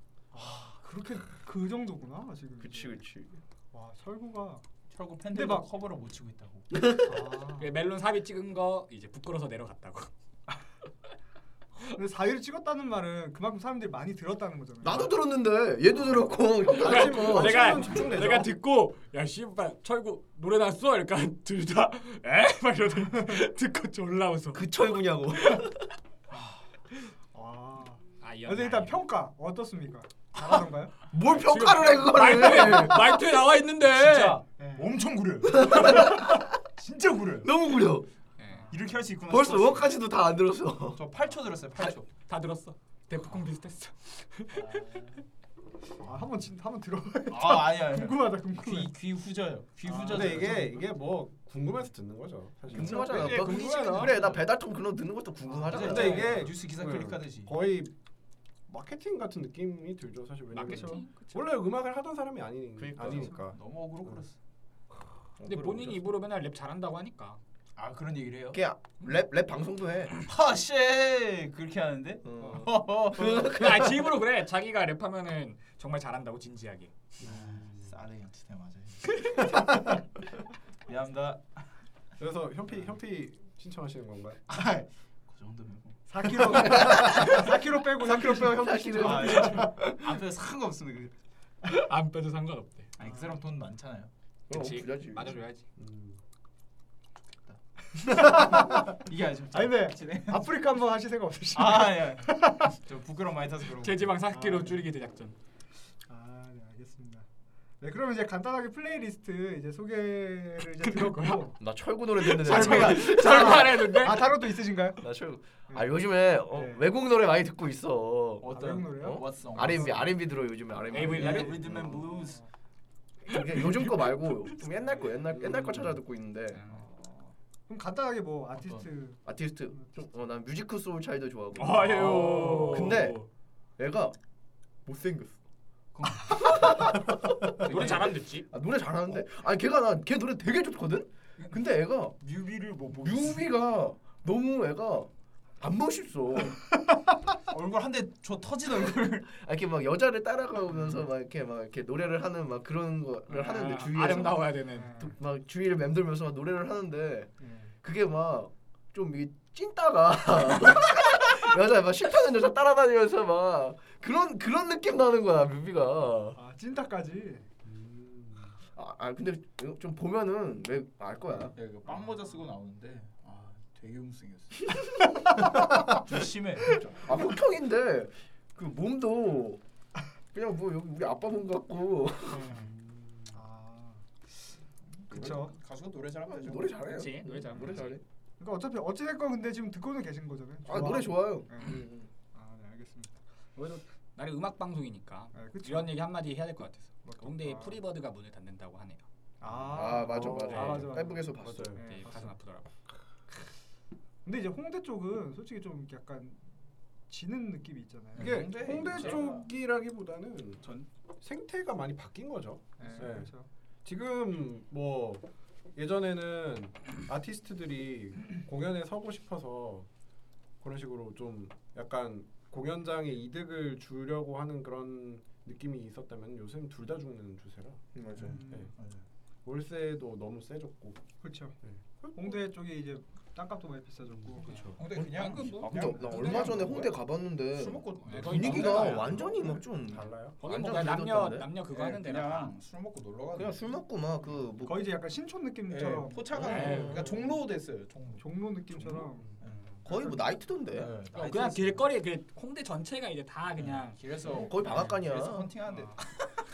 그렇게 그 정도구나 지금. 그치 그치. 와 철구가 철구 근데 팬들도 막- 커버를 못 치고 있다고. 아. 그 멜론 삽입 찍은 거 이제 부끄러서 내려갔다고. 근데 4위를 찍었다는 말은 그만큼 사람들이 많이 들었다는 거잖아요. 나도 들었는데 얘도 들었고 형도 같이 뭐. 내가 집중되죠. 내가 듣고 야 씨발 철구 노래 났어? 그러니까 둘다에막 이러다 듣고 졸라 웃어. 그 철구냐고. 아. 아 이연. 그래서 일단 평가 어떻습니까? 잘하던가요? 뭘 평가를 해 말투에 그거를. 말투에 나와 있는데. 진짜 네. 엄청 구려. 진짜 구려. 너무 구려. 예, 이렇게 할 수 있구나. 벌써 싶었어요. 원까지도 다 안 들었어. 저 8초 들었어요. 8초. 다 들었어. 데프콘 비슷했어. 아, 한번 진 한번 들어. 아 아니야. 네. 아니야. 궁금하다 궁금해. 귀귀 후져요. 귀 아, 후져. 근데 이게 이게 뭐 궁금해서 듣는 거죠. 사실. 궁금하잖아. 예, 너 궁금하다. 그래 나 배달통 그런 거 듣는 것도 궁금하잖아. 어, 근데 근데 이게 이게 뉴스 기사 네. 클릭하듯이. 거의 마케팅 같은 느낌이 들죠 사실 왜냐면 마케팅? 아, 그렇죠. 그쵸. 원래 음악을 하던 사람이 아니, 그러니까. 아니니까 너무 억울로 끌었어. 근데 본인 입으로 맨날 랩 잘한다고 하니까. 아 그런 얘기를 해요? 랩랩 방송도 해. 파쉐 그렇게 하는데. 어. 아 집으로 그래. 자기가 랩하면은 정말 잘한다고 진지하게. 싸대기 한테 맞아요. 미안합니다. 그래서 현피 현피 신청하시는 건가요? 그 정도면 뭐. 4kg 4kg 아, 빼고 4kg 빼고 형 사실은 아, 예. 앞에 상관없습니다. 그- 안 빼도 상관없대. 어, 아니 그 사람 돈 많잖아요. 그렇지. 부자지. 맞아줘야지. 음. 이게 아니죠. 아니, 근데- 진행. 아프리카 한번 하실 생각 없으신가요? 아 예. 저 부끄럼 많이 타서 그런 거. 체지방 4kg 아, 줄이기 대작전. 아, 네, 알겠습니다. 네, 그럼 이제 간단하게 플레이리스트 이제 소개를 이제 들었고 나 철구 노래 듣는데 아, 잠깐. 절판했는데. 아, 다른 것도 있으신가요? 나 철구 아 요즘에 어, 네. 외국 노래 많이 듣고 있어 아, 외국 노래요? What song? R&B R&B 들어 요즘에 R&B 에이브리 예, 라빈? Rhythm and Blues. 그러니까 요즘 거 말고 좀 옛날 거 옛날 옛날 거 찾아 듣고 있는데 네. 그럼 간단하게 뭐 아티스트 음. 아티스트 좀어난 뮤지크 소울 차이도 좋아하고 아유. 근데 얘가 못생겼어 노래 잘안 듣지? 아, 노래 잘하는데 아니 걔가 나 걔 노래 되게 좋거든 근데 얘가 뮤비를 뭐 보고 있어. 뮤비가 너무 애가 안 멋있어 얼굴 한 대 저 터진 얼굴. 아, 이렇게 막 여자를 따라가면서 막 이렇게 막 이렇게 노래를 하는 막 그런 거를 네, 하는데 주위에서 아, 아름다워야 되는. 두- 막 주위를 맴돌면서 막 노래를 하는데 예. 네. 그게 막좀 이게 찐따가 여자 막 싫다는 여자 따라다니면서 막 그런 그런 느낌 나는 거야 뮤비가 아, 찐따까지. 아, 아 근데 이거 좀 보면은 왜 알 거야 야, 이거 네, 그 빵 모자 쓰고 나오는데 아 되게 못생겼어. 좀 심해. 진짜. 아 호평인데 그 몸도 그냥 뭐 여기 우리 아빠 몸 같고 아. 그쵸. 가수가 노래 잘하면 되죠. 노래 잘해요 그치, 노래 잘하면 노래 잘해 그러니까 어차피 어찌 됐건 근데 지금 듣고는 계신 거잖아요. 아 노래 좋아요 네. 음. 아, 네, 알겠습니다. 그래도 나는 음악 방송이니까 네, 그쵸. 뭐 이런 얘기 한 마디 해야 될 것 같아서. 맞다. 홍대의 프리버드가 문을 닫는다고 하네요. 아 맞아 어, 맞아 아, 맞아. 맞아. 페북에서 봤어 맞아요. 네, 네, 봤어요. 가슴 아프더라고. 근데 이제 홍대 쪽은 솔직히 좀 약간 지는 느낌이 있잖아요. 네, 이게 홍대 홍대 진짜. 쪽이라기보다는 전 생태가 많이 바뀐 거죠. 네, 네. 그렇죠. 지금 뭐 예전에는 아티스트들이 공연에 서고 싶어서 그런 식으로 좀 약간 공연장에 이득을 주려고 하는 그런 느낌이 있었다면 요새는 둘 다 죽는 주세라. 맞아 네, 음, 월세도 너무 세졌고. 그렇죠. 네. 홍대 쪽이 이제 땅값도 많이 비싸졌고. 그렇죠. 홍대 그냥 방금 뭐- 아, 근데 그냥 나 그냥 얼마 전에 뭐야? 홍대 가봤는데 술 먹고 네, 거의 분위기가 남자가 완전히 막좀 달라요? 거기 뭐 완전 그냥 남녀 그랬던데? 남녀 네, 그거 예, 하는 데랑 그냥 술 먹고 놀러 가. 그냥 술 먹고 막그뭐 거의 이제 약간 신촌 느낌처럼 예, 포차가 네. 그러니까 종로 됐어요. 종로. 종로 느낌처럼 음. 거의 뭐 나이트던데 네. 그냥, 그냥 길거리 그 홍대 전체가 이제 다 그냥 길에서 거의 방앗간이야. 길에서 헌팅하는데 아,